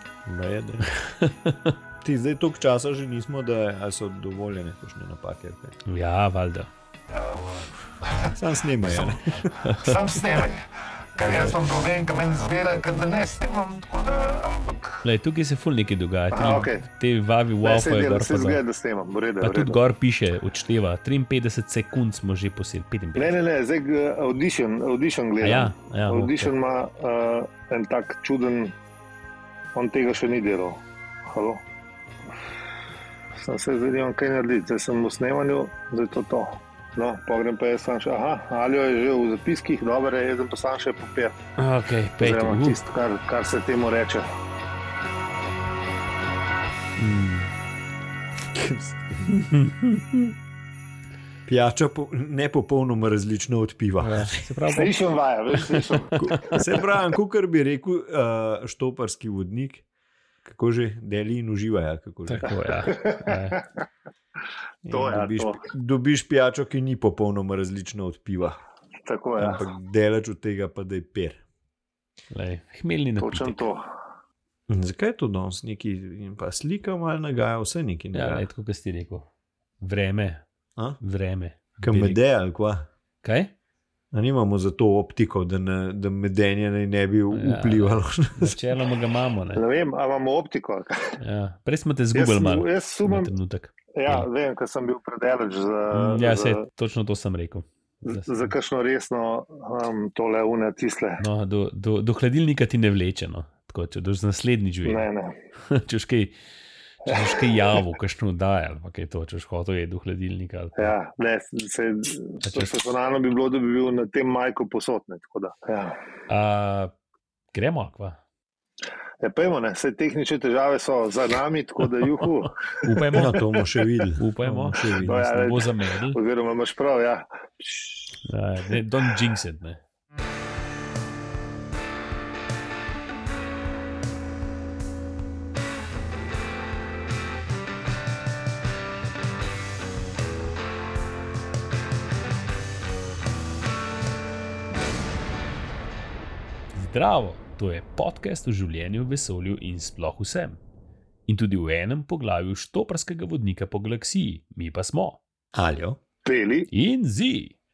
Baje, da ja. Ti zdaj toliko časa že nismo, da je- ali so dovoljene kakšne napake. ali kaj? Ja, valjda. Sam snemaj. a ne? Sam snemaj, ker jaz sem dolžen, ki meni zbira, ker da ne snemam. tako Da, ampak, Lej, tukaj se ful nekaj dogaja. Ti, Aha, okej. Te vavi v ne, se avto je dela, gor. se pa zgleda, dol. da snemam, v redu. je, Pa v tudi redu. gor piše, odšteva 53 sekund smo že posebej, Ne, 55. ne, ne, zdaj eh, audition, audition A gledam. Ja, a ja, audition ima okay. uh, en tak čuden, on tega še ni delal. Halo? Sem se videl, kaj narediti, zdaj sem v snemanju, zdaj je to to. No, pogrem pa jaz sam še, aha, ali je že v zapiskih, dobro, je, jaz sem pa sam še papir. Okay, pej, Oziroma, tisto, kar, kar se temu reče. mm, Pijača po, ne popolnoma različna od piva. ja, se pravi, Slišim vaja, veš, slišim. Se pravi, kot bi rekel, uh, štoparski vodnik, kako že deli in uživa. Ja, kako že. tako ja. ja. In to je dobiš, to. dobiš pijačo, ki ni popolnoma različna od piva, Tako je, ja. ampak delač od tega pa da je per. Lej, hmelni točno napitek. to. In Mhm. zakaj je to danes neki, in pa slika malo nagaja, vse neki Ja, lej, nagaja. tako kot si rekel. Vreme, Ja, vreme. Velik. Kamede ali kva. Kaj? A nimamo za to optiko, da, ne, da medenje naj ne Ja, bi vplivalo. Načeloma ga imamo. ne. Ne vem, ali imamo optiko. ali kaj? Ja. Prej smo te Jaz, zgubili malo. jaz na sumem, trenutek. ja, vem, ker sem bil predelač za, Mm, Ja, se, za, točno to sem rekel. da se- za kakšno resno um, tole une tisle. No, do, do, do hladilnika ti ne vleče, no. tako da do naslednjič veš. Ne, ne. če boš kaj, če boš kaj javo, kakšno daje ali pa kaj to, če boš hotel je do hladilnika. ali pa- Ja, ne se, A če- profesionalno bi bilo, da bi bil na tem majku posotne. Ja. A, gremo, ali kva. Ja, pejmo, ne, se tehnične težave so za nami, tako da juhu. Upajmo, da bomo še videli. Upajmo, Bomo še videli. No, ja, da se ne bo lej. zamedel. Oziroma, imaš prav, ja. Ja, Ne, don't jinx it. Ne. Zdravo, to je podcast o življenju, vesolju in sploh vsem. In tudi v enem poglavju štoprskega vodnika po galaksiji, mi pa smo. Aljo. Peli, In zi!